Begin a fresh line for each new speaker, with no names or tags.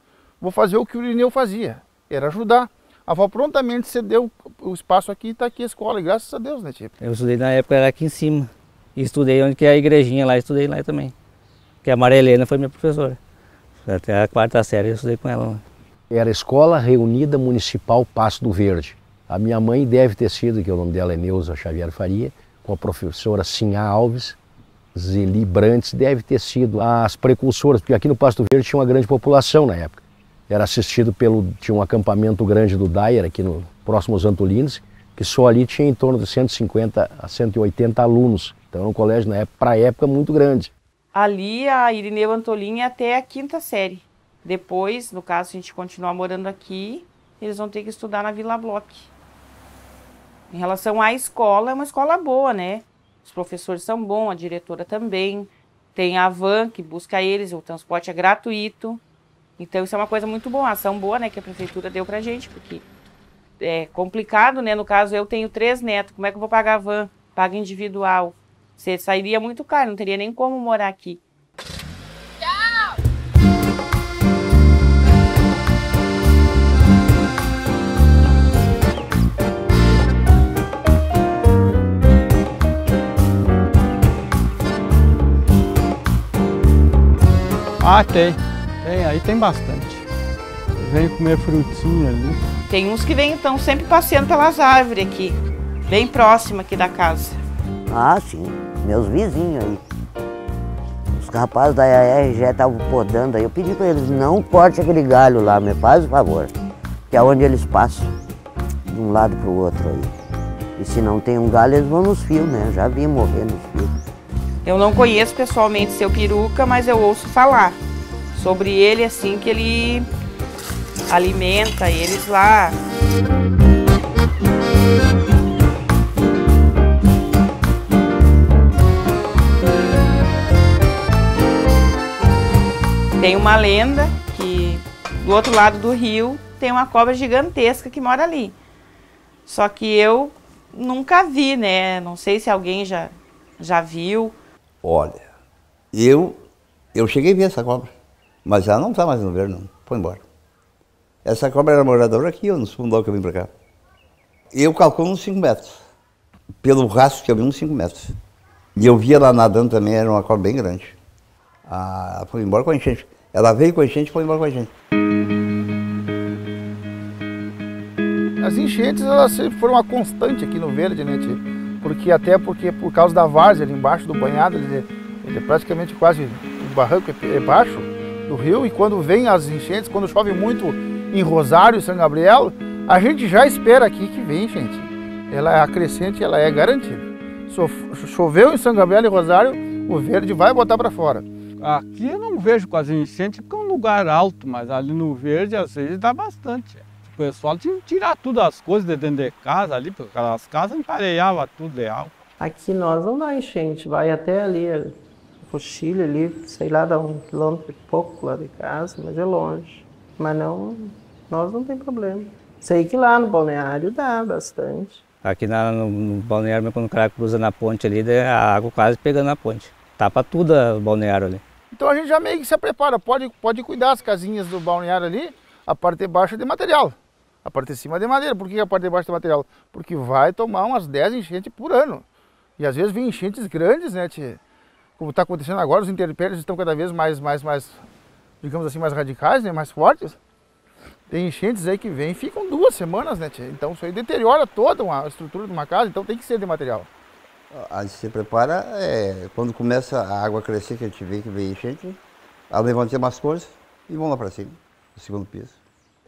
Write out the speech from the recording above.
vou fazer o que o Irineu fazia, era ajudar. A avó prontamente cedeu o espaço aqui e está aqui a escola, graças a Deus, né, tia?
Eu estudei na época, era aqui em cima. E estudei onde que é a igrejinha lá, estudei lá também. Que a Maria Helena foi minha professora. Até a quarta série eu estudei com ela lá.
Era a Escola Reunida Municipal Passo do Verde. A minha mãe deve ter sido, que o nome dela é Neuza Xavier Faria, com a professora Sinhá Alves, Zeli Brantes, deve ter sido as precursoras, porque aqui no Pasto Verde tinha uma grande população na época. Era assistido pelo, tinha um acampamento grande do Dyer aqui no próximo aos Antolines, que só ali tinha em torno de 150 a 180 alunos. Então era um colégio, na época, para a época, muito grande.
Ali a Irineu Antolini é até a quinta série. Depois, no caso, se a gente continuar morando aqui, eles vão ter que estudar na Vila Bloch. Em relação à escola, é uma escola boa, né? Os professores são bons, a diretora também. Tem a van que busca eles, o transporte é gratuito. Então isso é uma coisa muito boa, ação boa, né, que a prefeitura deu pra gente, porque é complicado, né? No caso, eu tenho três netos, como é que eu vou pagar van? Paga individual. Você sairia muito caro, não teria nem como morar aqui.
Ah, tem. Tem, aí tem bastante. Vem comer frutinha ali.
Tem uns que vêm, então, sempre passeando pelas árvores aqui, bem próximo aqui da casa.
Ah, sim. Meus vizinhos aí. Os rapazes da AR já estavam podando aí. Eu pedi para eles, não corte aquele galho lá, me faz o favor. Que é onde eles passam. de um lado para o outro aí. E se não tem um galho, eles vão nos fios, né? Já vi morrer nos fios.
Eu não conheço pessoalmente seu peruca, mas eu ouço falar sobre ele assim que ele alimenta eles lá. Tem uma lenda que do outro lado do rio tem uma cobra gigantesca que mora ali. Só que eu nunca vi, né? Não sei se alguém já, já viu.
Olha, eu, eu cheguei a ver essa cobra, mas ela não está mais no ver, não. Foi embora. Essa cobra era moradora aqui, no fundão que eu vim para cá. Eu calculo uns 5 metros. Pelo rastro que eu vi, uns 5 metros. E eu via lá nadando também, era uma cobra bem grande. Ah, ela foi embora com a enchente. Ela veio com a enchente e foi embora com a gente.
As enchentes elas foram uma constante aqui no Verde, né, tia? Porque até porque por causa da várzea ali embaixo do banhado, ele, ele é praticamente quase o barranco é, é baixo do rio e quando vem as enchentes, quando chove muito em Rosário e São Gabriel, a gente já espera aqui que vem enchente. Ela é acrescente, ela é garantida. Choveu em São Gabriel e Rosário, o verde vai botar para fora.
Aqui eu não vejo quase enchente porque é um lugar alto, mas ali no verde às vezes dá bastante. O pessoal tinha que tirar tudo as coisas de dentro de casa ali, porque aquelas casas empareiavam tudo de água.
Aqui nós não dá enchente, vai até ali, Rochilha ali, sei lá, dá um quilômetro e pouco lá de casa, mas é longe. Mas não, nós não tem problema. Sei que lá no balneário dá bastante.
Aqui na, no, no balneário, quando o cara cruza na ponte ali, a água quase pegando na ponte. Tapa tudo o balneário ali.
Então a gente já meio que se prepara, pode, pode cuidar as casinhas do balneário ali, a parte de baixo é de material. A parte de cima é de madeira. Por que a parte de baixo é de material? Porque vai tomar umas 10 enchentes por ano. E às vezes vem enchentes grandes, né, tia? Como está acontecendo agora, os intempéries estão cada vez mais, mais, mais, digamos assim, mais radicais, né, mais fortes. Tem enchentes aí que vêm e ficam duas semanas, né, tia? Então isso aí deteriora toda a estrutura de uma casa, então tem que ser de material.
A gente se prepara, é, quando começa a água a crescer, que a gente vê que vem enchente, a levanta umas coisas e vão lá para cima, no segundo piso.